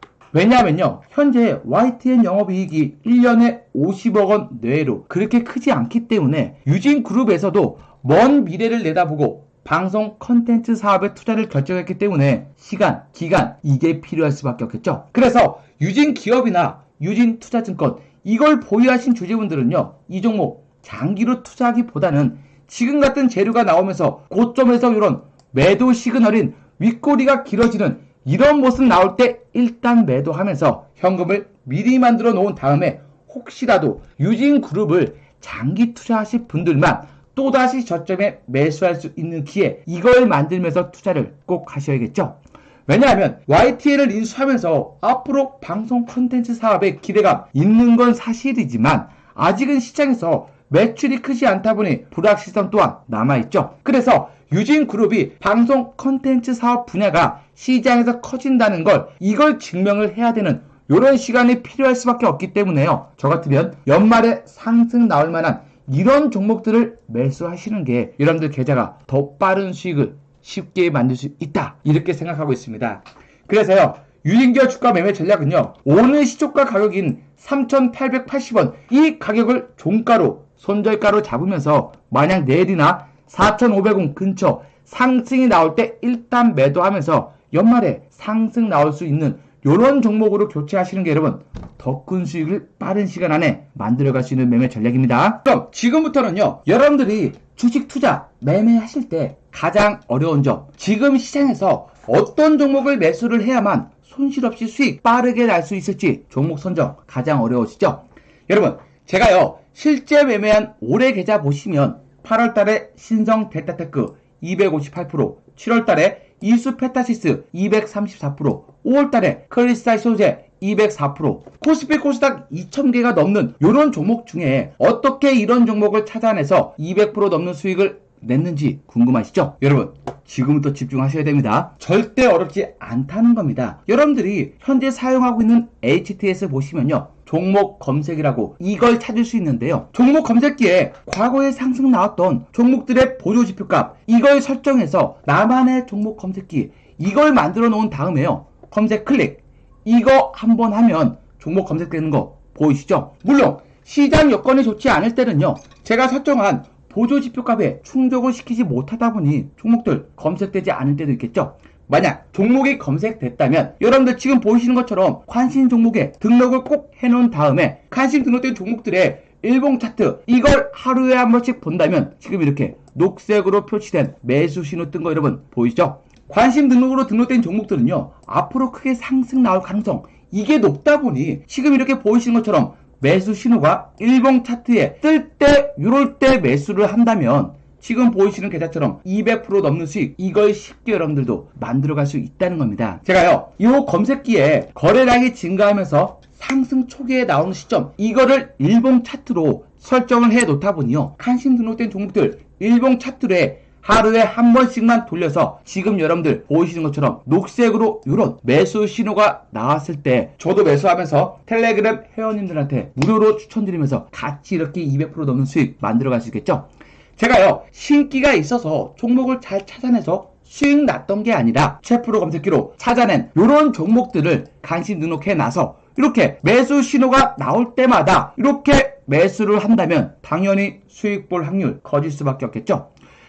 왜냐하면요, 현재 YTN 영업이익이 1년에 50억 원 내외로 그렇게 크지 않기 때문에 유진 그룹에서도 먼 미래를 내다보고 방송 컨텐츠 사업에 투자를 결정했기 때문에 시간, 기간 이게 필요할 수밖에 없겠죠. 그래서 유진 기업이나 유진 투자증권 이걸 보유하신 주주분들은요 이 종목 장기로 투자하기보다는 지금 같은 재료가 나오면서 고점에서 이런 매도 시그널인 윗꼬리가 길어지는 이런 모습 나올 때 일단 매도하면서 현금을 미리 만들어 놓은 다음에 혹시라도 유진 그룹을 장기 투자하실 분들만 또다시 저점에 매수할 수 있는 기회 이걸 만들면서 투자를 꼭 하셔야겠죠. 왜냐하면 YTN을 인수하면서 앞으로 방송 콘텐츠 사업에 기대가 있는 건 사실이지만 아직은 시장에서 매출이 크지 않다 보니 불확실성 또한 남아있죠. 그래서 유진 그룹이 방송 콘텐츠 사업 분야가 시장에서 커진다는 걸 이걸 증명을 해야 되는 이런 시간이 필요할 수밖에 없기 때문에요. 저 같으면 연말에 상승 나올 만한 이런 종목들을 매수하시는 게 여러분들 계좌가 더 빠른 수익을 쉽게 만들 수 있다. 이렇게 생각하고 있습니다. 그래서요. 유진기업 주가 매매 전략은요. 오늘 시초가 가격인 3,880원 이 가격을 종가로 손절가로 잡으면서 만약 내일이나 4,500원 근처 상승이 나올 때 일단 매도하면서 연말에 상승 나올 수 있는 이런 종목으로 교체하시는 게 여러분 더 큰 수익을 빠른 시간 안에 만들어갈 수 있는 매매 전략입니다. 그럼 지금부터는요 여러분들이 주식 투자 매매하실 때 가장 어려운 점 지금 시장에서 어떤 종목을 매수를 해야만 손실 없이 수익 빠르게 날 수 있을지 종목 선정 가장 어려우시죠? 여러분 제가요 실제 매매한 올해 계좌 보시면 8월 달에 신성 델타테크 258% 7월 달에 이수 페타시스 234% 5월 달에 크리스탈 소재 204% 코스피 코스닥 2000개가 넘는 이런 종목 중에 어떻게 이런 종목을 찾아내서 200% 넘는 수익을 냈는지 궁금하시죠? 여러분, 지금부터 집중하셔야 됩니다. 절대 어렵지 않다는 겁니다. 여러분들이 현재 사용하고 있는 HTS 보시면요. 종목 검색이라고 이걸 찾을 수 있는데요. 종목 검색기에 과거에 상승 나왔던 종목들의 보조 지표값 이걸 설정해서 나만의 종목 검색기 이걸 만들어 놓은 다음에요. 검색 클릭 이거 한번 하면 종목 검색되는 거 보이시죠? 물론 시장 여건이 좋지 않을 때는요. 제가 설정한 보조 지표 값에 충족을 시키지 못하다 보니 종목들 검색되지 않을 때도 있겠죠. 만약 종목이 검색됐다면 여러분들 지금 보이시는 것처럼 관심 종목에 등록을 꼭 해놓은 다음에 관심 등록된 종목들의 일봉 차트 이걸 하루에 한 번씩 본다면 지금 이렇게 녹색으로 표시된 매수 신호 뜬 거 여러분 보이죠? 관심 등록으로 등록된 종목들은요 앞으로 크게 상승 나올 가능성 이게 높다 보니 지금 이렇게 보이시는 것처럼 매수 신호가 일봉 차트에 뜰 때, 이럴 때 매수를 한다면 지금 보이시는 계좌처럼 200% 넘는 수익 이걸 쉽게 여러분들도 만들어갈 수 있다는 겁니다. 제가요, 이 검색기에 거래량이 증가하면서 상승 초기에 나오는 시점 이거를 일봉 차트로 설정을 해 놓다 보니요. 관심 등록된 종목들 일봉 차트에 하루에 한 번씩만 돌려서 지금 여러분들 보이시는 것처럼 녹색으로 이런 매수 신호가 나왔을 때 저도 매수하면서 텔레그램 회원님들한테 무료로 추천드리면서 같이 이렇게 200% 넘는 수익 만들어 갈 수 있겠죠? 제가요 신기가 있어서 종목을 잘 찾아내서 수익 났던 게 아니라 최프로 검색기로 찾아낸 이런 종목들을 간신 등록해 놔서 이렇게 매수 신호가 나올 때마다 이렇게 매수를 한다면 당연히 수익 볼 확률 커질 수밖에 없겠죠.